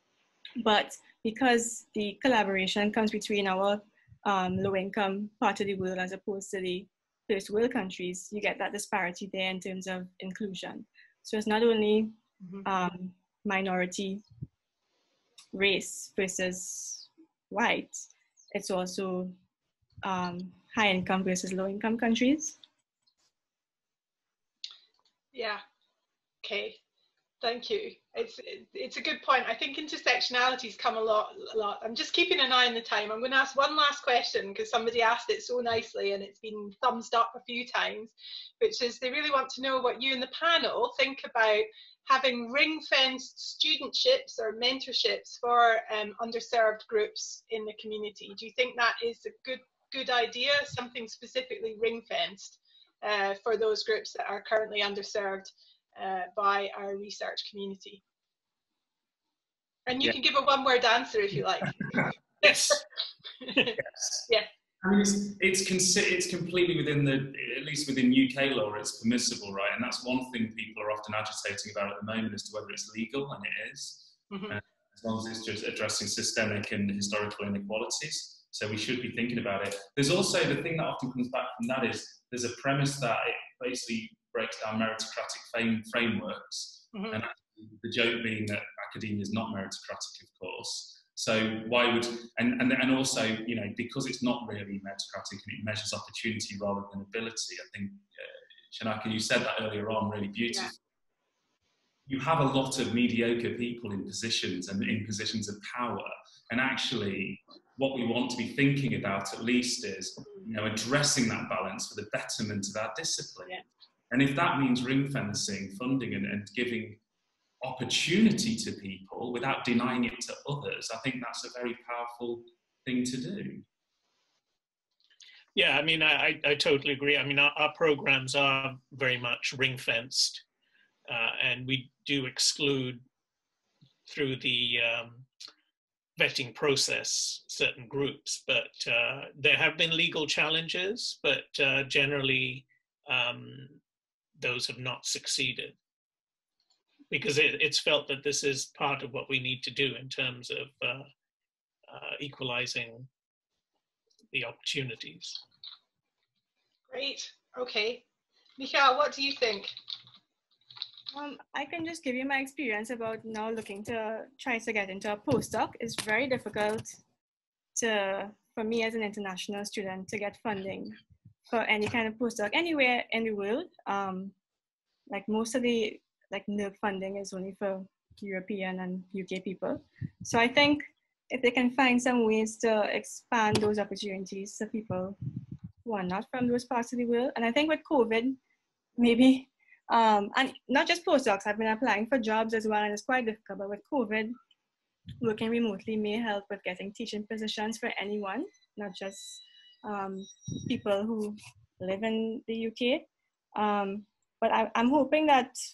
But because the collaboration comes between our um, low income part of the world as opposed to the first world countries, you get that disparity there in terms of inclusion. So it's not only mm-hmm. um, minority race versus white, it's also um, high income versus low income countries. Yeah. Okay. Thank you. It's it's a good point. I think intersectionalities come a lot. A lot. I'm just keeping an eye on the time. I'm going to ask one last question because somebody asked it so nicely and it's been thumbs up a few times, which is they really want to know what you and the panel think about having ring-fenced studentships or mentorships for um, underserved groups in the community. Do you think that is a good good idea? Something specifically ring-fenced uh, for those groups that are currently underserved? Uh, by our research community. And you yeah. can give a one word answer if you like. yes. yes. Yeah. I mean, it's it's, consi- it's completely within the at least within UK law, it's permissible, right? And that's one thing people are often agitating about at the moment as to whether it's legal, and it is, mm-hmm. uh, as long as it's just addressing systemic and historical inequalities. So we should be thinking about it. There's also the thing that often comes back from that is there's a premise that it basically breaks down meritocratic fame frameworks. Mm-hmm. And the joke being that academia is not meritocratic, of course. So why would and, and and also you know because it's not really meritocratic and it measures opportunity rather than ability. I think uh, Shanaka, you said that earlier on really beautifully. Yeah. You have a lot of mediocre people in positions and in positions of power, and actually, what we want to be thinking about at least is you know addressing that balance for the betterment of our discipline. Yeah. And if that means ring fencing funding and, and giving opportunity to people without denying it to others, I think that's a very powerful thing to do. Yeah, I mean, I, I totally agree. I mean, our, our programs are very much ring fenced, uh, and we do exclude through the um, vetting process certain groups, but uh, there have been legal challenges, but uh, generally um, those have not succeeded because it, it's felt that this is part of what we need to do in terms of uh, uh, equalizing the opportunities. Great. Okay. Michal, what do you think? Um, I can just give you my experience about now looking to try to get into a postdoc. It's very difficult to, for me as an international student, to get funding for any kind of postdoc anywhere in the world. Um, like most of the like NERC funding is only for European and UK people. So I think if they can find some ways to expand those opportunities to people who are not from those parts of the world. And I think with COVID, maybe, um, and not just postdocs, I've been applying for jobs as well, and it's quite difficult, but with COVID, working remotely may help with getting teaching positions for anyone, not just um, people who live in the UK. Um, but I, I'm hoping that